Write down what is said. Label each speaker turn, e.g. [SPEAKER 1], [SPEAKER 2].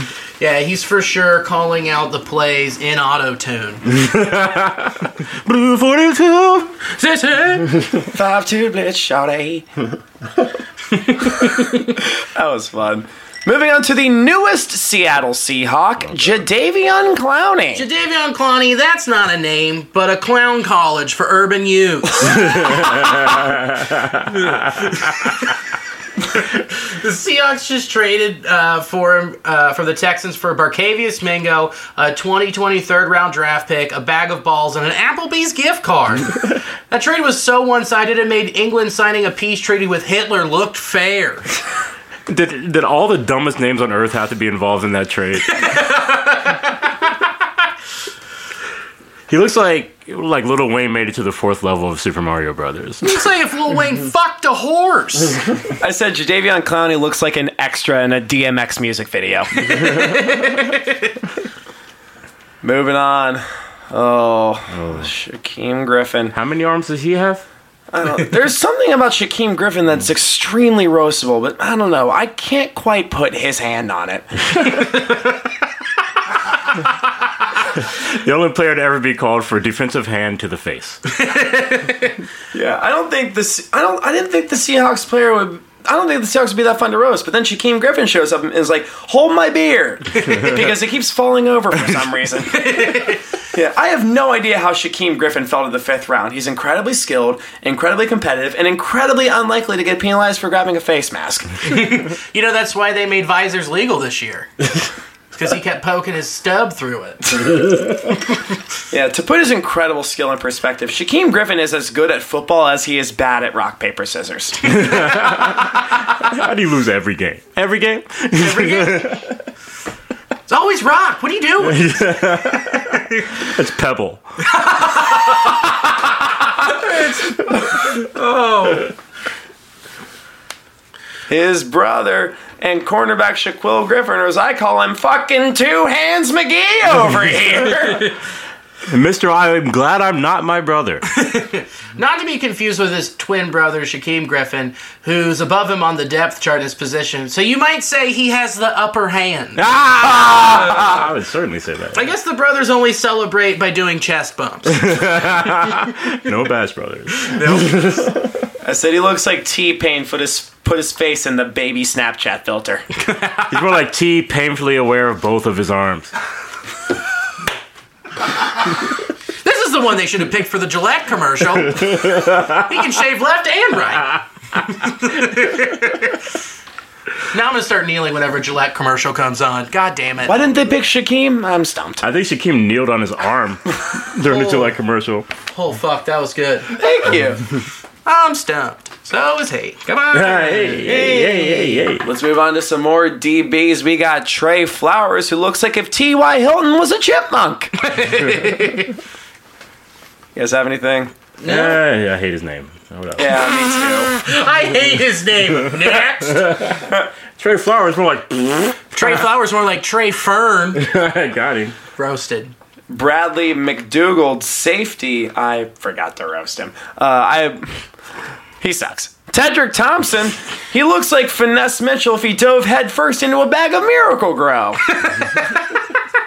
[SPEAKER 1] Yeah, he's for sure calling out the plays in auto tune.
[SPEAKER 2] Blue 42.
[SPEAKER 3] Five two blitz shot A. that was fun. Moving on to the newest Seattle Seahawk, Jadavion Clowney.
[SPEAKER 1] Oh, Jadavion Clowney, that's not a name, but a clown college for urban youth. the Seahawks just traded uh, for him uh, from the Texans for Barcavius Mingo, a 2020 third round draft pick, a bag of balls, and an Applebee's gift card. that trade was so one sided it made England signing a peace treaty with Hitler looked fair.
[SPEAKER 2] Did, did all the dumbest names on earth have to be involved in that trade? he looks like like Little Wayne made it to the fourth level of Super Mario Brothers.
[SPEAKER 1] It's like if Lil Wayne fucked a horse.
[SPEAKER 3] I said Jadavion Clowney looks like an extra in a DMX music video. Moving on. Oh, Shaquem Griffin.
[SPEAKER 2] How many arms does he have?
[SPEAKER 3] I don't, there's something about Shaquem Griffin that's extremely roastable, but I don't know. I can't quite put his hand on it.
[SPEAKER 2] The only player to ever be called for defensive hand to the face.
[SPEAKER 3] Yeah, I don't think this. I don't. I didn't think the Seahawks player would. I don't think the Seahawks would be that fun to roast. But then Shaquem Griffin shows up and is like, "Hold my beer," because it keeps falling over for some reason. yeah, I have no idea how Shaquem Griffin fell to the fifth round. He's incredibly skilled, incredibly competitive, and incredibly unlikely to get penalized for grabbing a face mask.
[SPEAKER 1] You know, that's why they made visors legal this year. Because he kept poking his stub through it.
[SPEAKER 3] Yeah, to put his incredible skill in perspective, Shaquem Griffin is as good at football as he is bad at rock paper scissors.
[SPEAKER 2] How do you lose every game? Every game?
[SPEAKER 1] It's always rock. What are you doing?
[SPEAKER 2] It's Pebble.
[SPEAKER 3] his brother, and cornerback Shaquille Griffin, or as I call him, fucking Two Hands McGee over here.
[SPEAKER 2] And Mr. I am glad I'm not my brother.
[SPEAKER 1] Not to be confused with his twin brother, Shaquem Griffin, who's above him on the depth chart in his position. So you might say he has the upper hand.
[SPEAKER 2] ah! I would certainly say
[SPEAKER 1] I
[SPEAKER 2] that.
[SPEAKER 1] guess the brothers only celebrate by doing chest bumps.
[SPEAKER 2] No Bash Brothers.
[SPEAKER 3] I said he looks like T Pain put his put his face in the baby Snapchat filter.
[SPEAKER 2] He's more like T, painfully aware of both of his arms.
[SPEAKER 1] this is the one they should have picked for the Gillette commercial. he can shave left and right. now I'm going to start kneeling whenever a Gillette commercial comes on. God damn it.
[SPEAKER 3] Why didn't they pick Shaquem? I'm stumped.
[SPEAKER 2] I think Shaquem kneeled on his arm during the Gillette commercial.
[SPEAKER 1] Oh fuck, that was good.
[SPEAKER 3] Thank you.
[SPEAKER 1] I'm stumped. So is he. Come on.
[SPEAKER 2] Hey, hey, hey, hey.
[SPEAKER 3] Let's move on to some more DBs. We got Trey Flowers, who looks like if T.Y. Hilton was a chipmunk. you guys have anything?
[SPEAKER 2] Yeah, I hate his name. Hold up.
[SPEAKER 3] Yeah, me too.
[SPEAKER 1] I hate his name. Next.
[SPEAKER 2] Trey Flowers, more like,
[SPEAKER 1] Trey Flowers more like Trey Fern.
[SPEAKER 2] got him.
[SPEAKER 1] Roasted.
[SPEAKER 3] Bradley McDougald, safety. I forgot to roast him. Uh, I he sucks. Tedrick Thompson, he looks like Finesse Mitchell if he dove headfirst into a bag of Miracle Grow. All